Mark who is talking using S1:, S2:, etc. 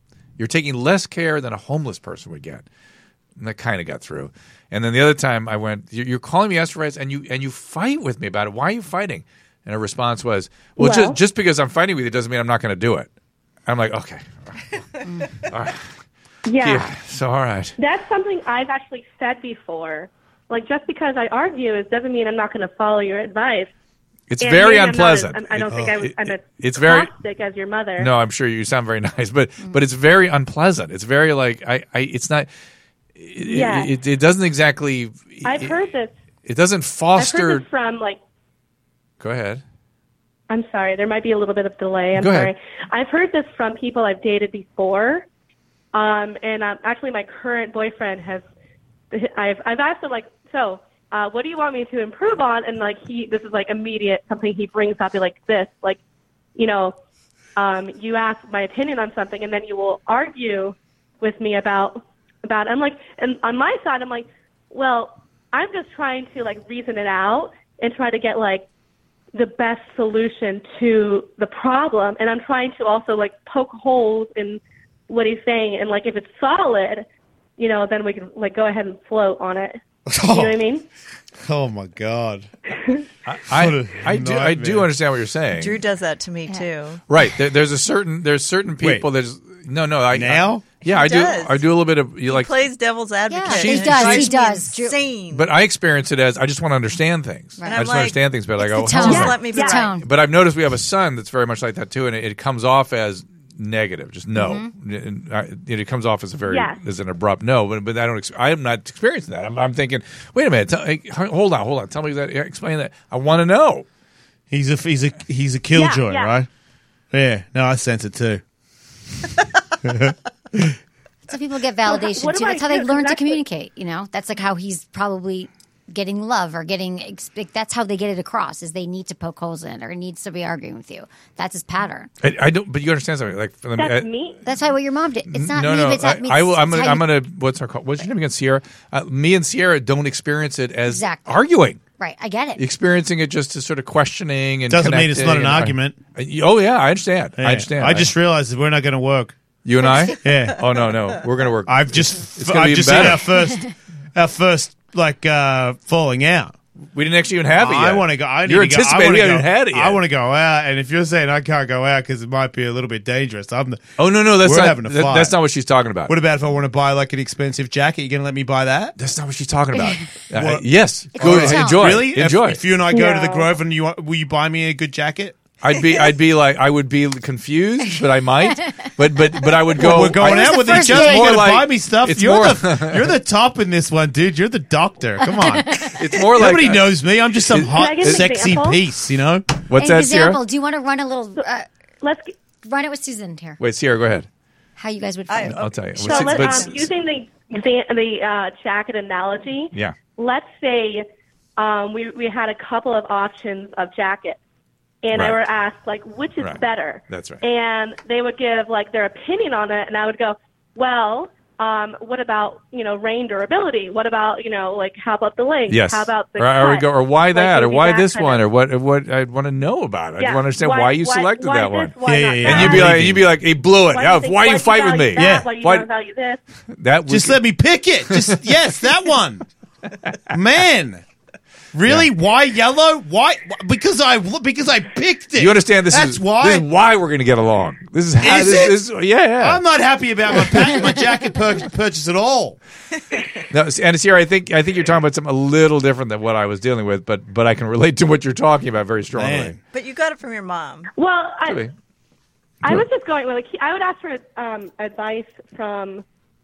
S1: You're taking less care than a homeless person would get. And that kind of got through. And then the other time I went, "You- you're calling me asteroids and you and you fight with me about it. Why are you fighting? And her response was, well,
S2: Well-
S1: just, just because I'm fighting with you doesn't mean I'm not going to do it. I'm like, okay, all right.
S3: Yeah.
S1: So all right.
S3: That's something I've actually said before. Like, just because I argue, it doesn't mean I'm not going to follow your advice.
S1: It's
S3: And
S1: very
S3: maybe I'm not as-
S1: unpleasant. Oh,
S3: I'm- I don't think I was,
S1: It-
S3: I'm as
S1: it's very-
S3: caustic as your mother.
S1: No, I'm sure you sound very nice, but but it's very unpleasant. It's very like I, I it's not. It,
S3: Yeah.
S1: it, it doesn't exactly.
S3: I've
S1: it,
S3: heard this.
S1: It doesn't
S3: I've
S1: foster.
S3: heard this from like
S1: Go ahead.
S3: I'm sorry. There might be a little bit of delay. I'm
S1: Go
S3: sorry.
S1: ahead.
S3: I've heard this from people I've dated before, um, and um, actually, my current boyfriend has. I've I've asked him like, so uh, what do you want me to improve on? And like he, this is like immediate something he brings up like this, like, you know, um, you ask my opinion on something, and then you will argue with me about about. I'm like, and on my side, I'm like, well, I'm just trying to like reason it out and try to get like the best solution to the problem and i'm trying to also like poke holes in what he's saying and like if it's solid you know then we can like go ahead and float on it you know what i mean
S4: Oh my god!
S1: I, I,
S4: What a
S1: I do I do
S4: nightmare.
S1: understand what you're saying.
S5: Drew does that to me too.
S1: Right. There, there's a certain there's certain people there's no no I now yeah
S5: He
S1: I do
S5: does.
S1: I do a little bit of you like
S5: Plays devil's advocate.
S6: he
S5: and it
S6: does, he
S5: drives me
S6: does.
S5: Insane.
S1: but I experience it as I just want to understand things.
S5: Right.
S1: I
S5: I'm
S1: just
S5: like,
S1: understand things, but I go
S5: tone.
S1: "Hold
S5: Just
S1: on."
S5: let me be It's the right." tone.
S1: But I've noticed we have a son that's very much like that too, and it, it comes off as negative, just no. And I- It, it comes off as a very
S2: Yeah.
S1: as an abrupt no. But, but I don't. ex- I'm not experiencing that. I'm, I'm thinking, wait a minute. Tell, hey, hold on, hold on. Tell me that. Explain that. I want to know.
S4: He's a he's a he's a killjoy,
S1: yeah.
S4: right? Yeah. No, I sense it too.
S6: Some people get
S3: Well, how-
S6: validation
S3: what
S6: too.
S3: do I
S6: That's how they
S3: do?
S6: learn to
S3: Exactly.
S6: communicate. You know, that's like how he's probably getting love or getting expe- that's how they get it across is they need to poke holes in or needs to be arguing with you. That's his pattern.
S1: I, I don't, but you understand something. Like, for the- I-
S6: That's how what your mom did. It's not
S1: no,
S6: me.
S1: no.
S6: but it's
S1: I,
S6: not me.
S1: I will.
S6: It's
S1: I'm gonna.
S6: how you-
S1: I'm gonna. What's her call? What's your name again? Sierra. Uh, me and Sierra don't experience it as
S6: Exactly.
S1: arguing.
S6: Right. I get it.
S1: Experiencing it just as sort of questioning and
S4: Doesn't mean it's
S1: connecting
S4: not an
S1: and-
S4: argument.
S1: Uh, oh yeah, I understand.
S4: Yeah.
S1: I understand.
S4: I just realized that we're not going to work.
S1: You and I.
S4: Yeah.
S1: Oh no, no, we're gonna work.
S4: I've just
S1: It's gonna be
S4: I've just
S1: better.
S4: had our first our first like uh, falling out.
S1: We didn't actually even have it.
S4: I
S1: yet.
S4: want to go. I
S1: You're
S4: need to go. I
S1: anticipating.
S4: wanna
S1: We haven't
S4: go-
S1: had it yet.
S4: I want to go out, and if you're saying I can't go out because it might be a little bit dangerous, I'm. The,
S1: Oh no, no, that's
S4: we're
S1: not.
S4: having a
S1: that-
S4: fight.
S1: that's not what she's talking about.
S4: What about if I want to buy like an expensive jacket? You going to let me buy that?
S1: That's not what she's talking about. Uh,
S4: What?
S1: yes, go enjoy.
S4: Really? If-
S1: Enjoy.
S4: If, you and I go to the
S1: No.
S4: Grove and you want, will you buy me a good jacket?
S1: I'd be, I'd be like, I would be confused, but I might, but, but, but I would go.
S4: We're going
S1: Oh, I-
S4: out with each other.
S1: It's
S4: You're gonna buy me stuff.
S1: it's
S4: You're
S1: more-
S4: the you're the top in this one, dude. You're the doctor. Come on.
S1: It's more like uh,
S4: Nobody knows me. I'm just some
S1: Can I
S4: hot,
S6: give an
S4: sexy
S6: example?
S4: piece. You know.
S1: What's
S6: An
S1: that,
S6: example.
S1: Sierra?
S6: Do you want to run a little? Uh,
S3: Let's
S6: run it with Susan here.
S1: Wait, Sierra, go ahead.
S6: How you guys would? Find it.
S5: uh,
S1: I'll tell you.
S3: So
S1: But-
S3: let,
S1: but-
S3: um, using the the, the uh, jacket analogy,
S1: yeah.
S3: let's say um, we, we had a couple of options of jackets, and I
S7: Right.
S3: were asked like which is
S7: Right.
S3: better.
S7: That's right.
S3: And they would give like their opinion on it, and I would go, well, um, what about you know rain durability? What about you know like how about the length?
S1: Yes.
S3: How about the
S1: or, I would
S3: cut?
S1: go, or why
S3: Like,
S1: that, or
S3: maybe
S1: why
S3: that
S1: this
S3: kind
S1: one,
S3: of-
S1: or what, or what I'd want to know about it.
S3: Yeah.
S1: I'd want to understand why,
S3: Why-
S1: you
S3: why-
S1: selected
S3: why
S1: that
S3: this,
S1: one.
S3: why Yeah, yeah, not yeah.
S1: And you'd be like, you'd be like, he blew it.
S3: Why
S1: Yeah,
S3: do
S1: why you
S3: think-
S1: fight with
S3: value
S1: me?
S3: That? Why you don't value this?
S1: that
S4: Just let me pick it. Just yes, that one. Man, really? Why yellow? Why? Because I because I picked it.
S1: You understand this
S4: That's
S1: is
S4: why.
S1: this is why we're going to get along. This is how
S4: Is
S1: this
S4: it?
S1: is yeah, yeah.
S4: I'm not happy about my, pack, my jacket pur- purchase at all.
S1: No, and Sierra, I think I think you're talking about something a little different than what I was dealing with, but but I can relate to what you're talking about very strongly.
S5: But you got it from your mom.
S3: Well,
S1: Could be.
S3: I, I was just going. Like, he- I would ask for um, advice from